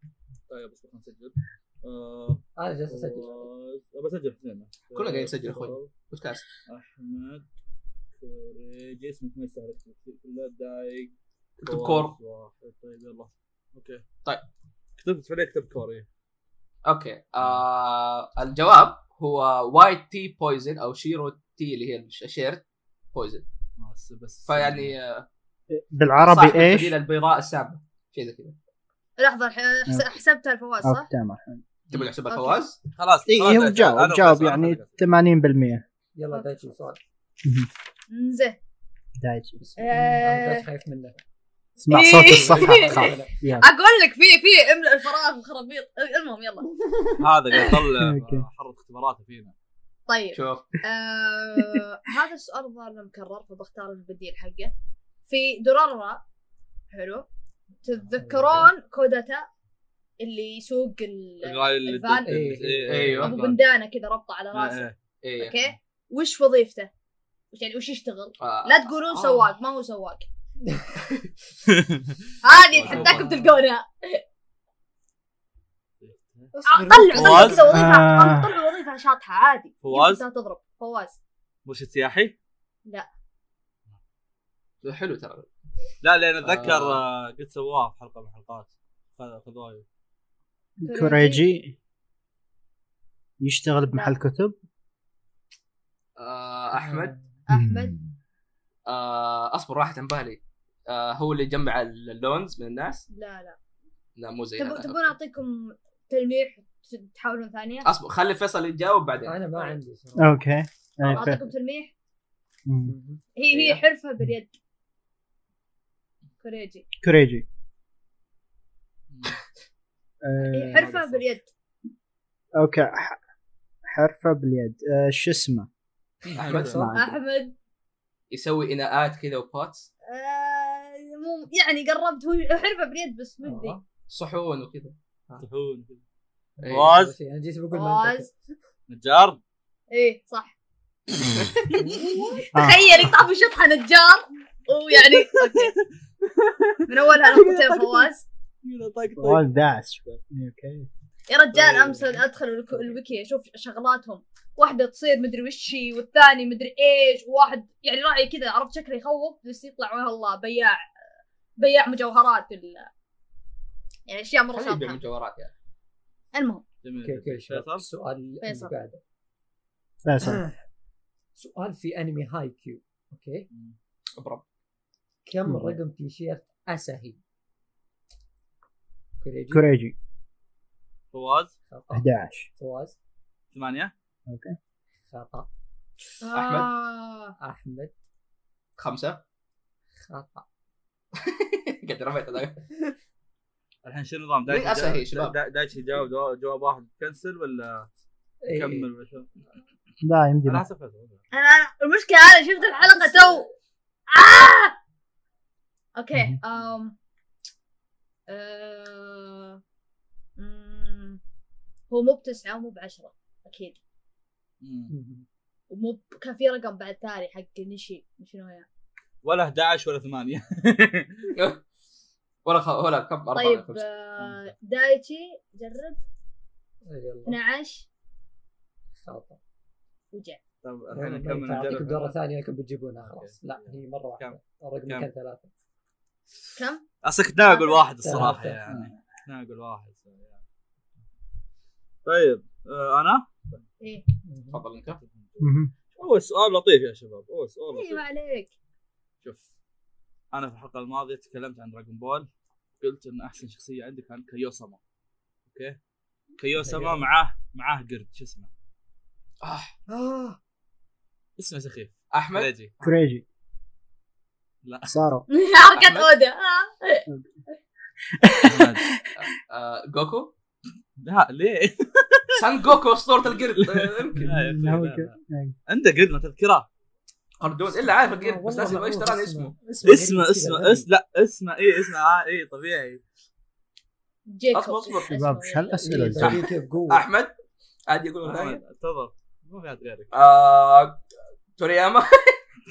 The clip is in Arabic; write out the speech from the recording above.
طيب بس خلنا نسجل آه، انا جالس اسجل بسجل اثنين كلنا قاعدين نسجل أخوي. بودكاست احمد كوريجي اسمك ما يستاهل كله دايق اكتب كور واحد طيب يلا اوكي طيب. كتبت عليه كتب كور إيه. اوكي آه الجواب هو وايت تي بويزن او شيرو تي اللي هي الش- الشيرت بويزن آه، بس- بس فيعني آه، صاحب بالعربي ايش؟ الفضيلة البيضاء السامه شيء زي كذا لحظه ح- حس- حسبتها الفواز أوكي، صح؟ تمام تبغى نحسبها أوكي. فواز خلاص خلاص، اي إيه، هو أنا- جاوب أنا جاوب خلاص، أنا يعني خلاص. 80% يلا دايتشي سؤال زين دايتشي بسم الله. أنا دايتشي خايف منه اسمع صوت الصفحه خاف يلا. اقول لك في في املا الفراغ وخرابيط المهم يلا هذا قاعد أوكي. يطلع حرة اختباراته فينا طيب شوف آه، هذا السؤال الظاهر إنه مكرر فبختار البديل حقه في دورارا حلو تتذكرون كوداتا اللي يسوق ال- الراي اللي- الفان. إيه، إيه، إيه. ابو أيوة. بندانه كذا ربطه على آه، راسه إيه. ايه اوكي وش وظيفته؟ وش يعني وش يشتغل؟ آه، لا تقولون آه. سواق ما هو سواق هذه والله. اتحداكم تلقونها اصبر طلع طلع فواز؟ كذا وظيفه آه. طلع- طلع وظيفه شاطحه عادي فواز؟ يمكن تضرب فواز مرشد سياحي حلو ترى لا لان اتذكر آه، قد سواه في حلقه من الحلقات خذ- خذوه كوريجي يشتغل بمحل كتب آه، احمد احمد آه، اصبر راحت عن بالي آه، هو اللي يجمع اللونز من الناس لا لا لا مو زي تبون هذا. تبون اعطيكم تلميح ت- تحاولون ثانيه اصبر خلي فيصل يتجاوب بعدين انا ما عندي صراحه اوكي إيه، ف- اعطيكم تلميح مم. مهم. هي هي حرفه باليد كوريجي كوريجي هي آه، حرفه باليد اوكي ح- حرفه باليد آه، شو اسمه؟ احمد ما عندي. احمد يسوي اناءات كذا وبوتس آه مو يعني قربت هو حرفه باليد بس مدري آه. صحون وكذا طحون إيه. واز. بس انا جيت بقول ما فواز أنت- نجار ايه صح آه. تخيل يقطع شطحه نجار ويعني اوكي من اولها نقطتين فواز آه، والله داعس شوي. إيه، اوكي يا رجال طيب. امس ادخل الك- الويكي اشوف شغلاتهم واحده تصير مدري وشي والثاني مدري ايش وواحد يعني راعي كذا عرفت شكله يخوف بس يطلع والله بياع بياع مجوهرات ال- يعني اشياء مره خليه يبيع شاطحه مجوهرات يعني المهم جميل اوكي اوكي شباب، فيصل السؤال اللي فيصل. بعده فيصل سؤال في انمي هاي كيو اوكي اضرب كم مم. رقم تيشيرت اساهي كوريجي كوريجي فواز خطا 11 فواز ثمانية اوكي خطا أحمد؟ آه. احمد خمسه خطا قد رميت هذاك الحين شو النظام مين أسهل يا شباب؟ دا- دايتشي جاوب جوا- جواب واحد كنسل ولا إيه. كمل ولا شو؟ لا يمدي على حسب فيصل. انا انا المشكله انا شفت الحلقه تو آه! اوكي أم. آه. أمم. هو مو بتسعه ومو بعشره اكيد مم. مهم. ومو ب- كان في رقم بعد ثاني حق نشي شنو هي ولا 11 ولا 8 ولا خ... ولا كم أربعة ولا طيب خمسة. آه، دايتشي جرب نعم. يلا 12 خطا وجع طب الحين نكمل اعطيكم نجرب. دورة ثانية لكم بتجيبونها خلاص لا هي مرة واحدة الرقم كم؟ كان ثلاثة كم؟ اصلا كنت ناوي اقول واحد الصراحه ثلاثة. يعني كنت ناوي اقول واحد طيب آه، انا ايه مهم. تفضل انت مهم. اول سؤال لطيف يا شباب اول سؤال ايه ما لطيف عليك شوف انا في الحلقه الماضيه تكلمت عن دراجون بول قلت ان احسن شخصيه عندي كان كيوسما اوكي كيوسما أيوة. معاه معاه قرد شو اسمه آه، آه، اسمه سخيف احمد كريجي كوريجي لا. صاروا حركات أحمد؟ اودا آه. آه، جوكو لا ليه؟ سان جوكو اسطوره القرد آه، يمكن لا يا أخي، لا، أوكي. لا. عنده قرد ما تذكره قردون الا عارف القرد بس آه، لازم والله ايش معروف تراني اسمه غريب اسمه كذا، اسمه غريب. اس لا اسمه ايه اسمه آه، ايه طبيعي جيكوب اصبر اصبر شباب شو الاسئله إيه، الزرقاء؟ طريقة كيف قوة احمد عادي يقول أحمد، الثاني تفضل ما في احد غيرك آه، تورياما